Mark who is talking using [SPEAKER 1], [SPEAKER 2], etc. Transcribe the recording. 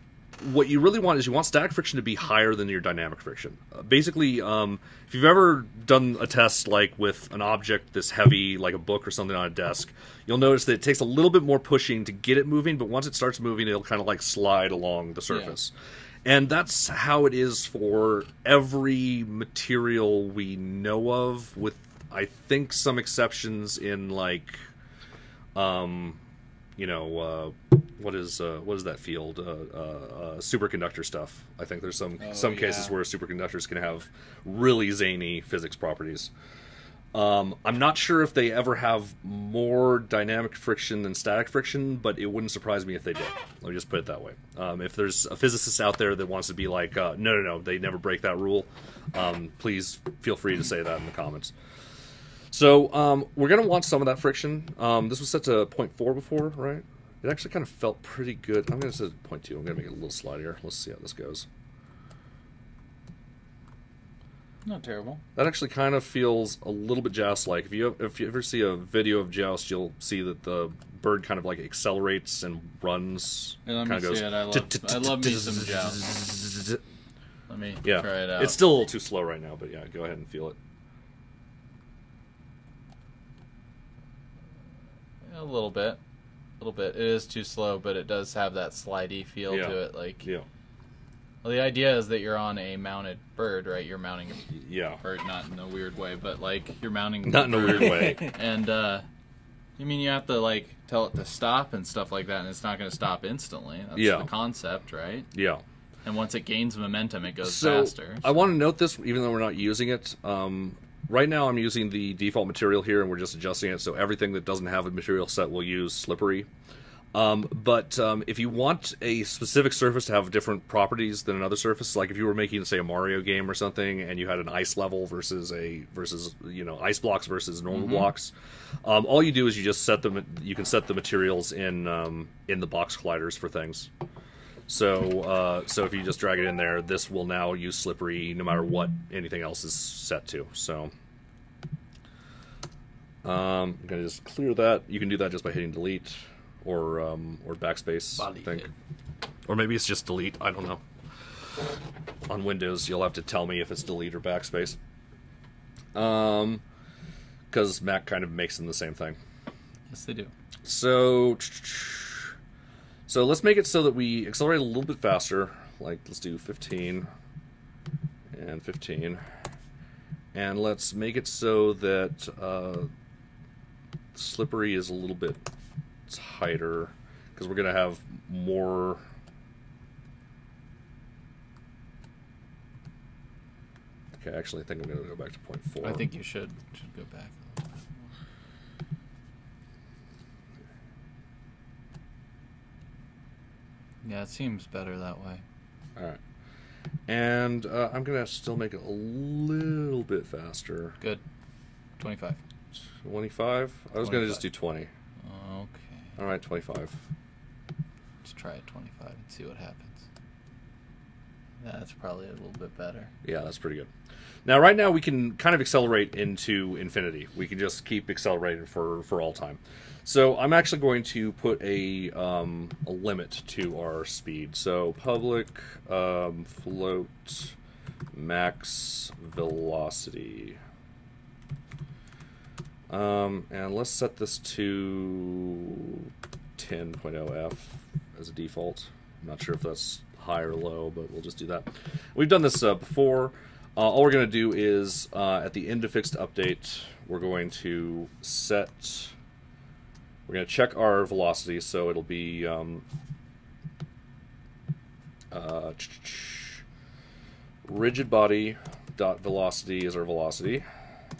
[SPEAKER 1] what you really want is you want static friction to be higher than your dynamic friction. Uh, basically, um, if you've ever done a test like with an object this heavy, like a book or something on a desk, you'll notice that it takes a little bit more pushing to get it moving, but once it starts moving, it'll kind of like slide along the surface. And that's how it is for every material we know of, with I think some exceptions in like um, you know, uh, what is uh, what is that field? Uh, uh, uh, superconductor stuff. I think there's some
[SPEAKER 2] Oh,
[SPEAKER 1] some cases where superconductors can have really zany physics properties. Um, I'm not sure if they ever have more dynamic friction than static friction, but it wouldn't surprise me if they did. Let me just put it that way. Um, if there's a physicist out there that wants to be like, uh, no, no, no, they never break that rule, um, please feel free to say that in the comments. So um, we're going to want some of that friction. Um, this was set to 0.4 before, right? It actually kind of felt pretty good. I'm going to set it to 0.2. I'm going to make it a little slidier. Let's see how this goes.
[SPEAKER 2] Not terrible.
[SPEAKER 1] That actually kind of feels a little bit joust-like. If you if you ever see a video of joust, you'll see that the bird kind of like accelerates and runs.
[SPEAKER 2] Yeah, let me
[SPEAKER 1] kind of
[SPEAKER 2] see it. I love- I love me some joust. Let me
[SPEAKER 1] Yeah,
[SPEAKER 2] try it out.
[SPEAKER 1] it's still a little too slow right now, but yeah, go ahead and feel it.
[SPEAKER 2] A little bit, a little bit. It is too slow, but it does have that slidey feel
[SPEAKER 1] Yeah.
[SPEAKER 2] to it. Like,
[SPEAKER 1] Yeah,
[SPEAKER 2] well, the idea is that you're on a mounted bird, right? You're mounting a
[SPEAKER 1] yeah.
[SPEAKER 2] bird, not in a weird way, but like you're mounting.
[SPEAKER 1] Not in a weird way.
[SPEAKER 2] And uh, you mean you have to like tell it to stop and stuff like that, and it's not going to stop instantly. That's
[SPEAKER 1] Yeah.
[SPEAKER 2] the concept, right?
[SPEAKER 1] Yeah.
[SPEAKER 2] And once it gains momentum, it goes
[SPEAKER 1] so
[SPEAKER 2] faster.
[SPEAKER 1] I want to note this, even though we're not using it. Um, right now, I'm using the default material here, and we're just adjusting it. So everything that doesn't have a material set will use slippery. Um, but um, if you want a specific surface to have different properties than another surface, like if you were making, say, a Mario game or something, and you had an ice level versus a versus you know ice blocks versus normal blocks, um, all you do is you just set them. You can set the materials in um, in the box colliders for things. So, uh, so if you just drag it in there, this will now use slippery no matter what anything else is set to. So, um, I'm gonna just clear that. You can do that just by hitting delete or um, or backspace. I think,
[SPEAKER 2] hit.
[SPEAKER 1] or maybe it's just delete. I don't know. On Windows, you'll have to tell me if it's delete or backspace. Um, because Mac kind of makes them the same thing.
[SPEAKER 2] yes, they do.
[SPEAKER 1] So, so let's make it so that we accelerate a little bit faster. Like, let's do 15 and 15. And let's make it so that uh, slippery is a little bit tighter because we're going to have more. Okay, actually, I think I'm going to go back to point four.
[SPEAKER 2] I think you should should go back. a little bit more. Yeah, it seems better that way.
[SPEAKER 1] All right. And uh, I'm going to still make it a little bit faster.
[SPEAKER 2] Good. Twenty-five.
[SPEAKER 1] 25? I was going to just do 20.
[SPEAKER 2] Okay.
[SPEAKER 1] All right, 25.
[SPEAKER 2] Let's try it twenty-five and see what happens. That's probably a little bit better.
[SPEAKER 1] Yeah, that's pretty good. Now, right now, we can kind of accelerate into infinity. We can just keep accelerating for, for all time. So I'm actually going to put a, um, a limit to our speed. So public um, float max velocity. Um, and let's set this to 10.0f as a default. I'm not sure if that's high or low, but we'll just do that. We've done this uh, before. Uh, all we're going to do is uh, at the end of fixed update, we're going to set. We're going to check our velocity, so it'll be um, uh, rigid body dot velocity is our velocity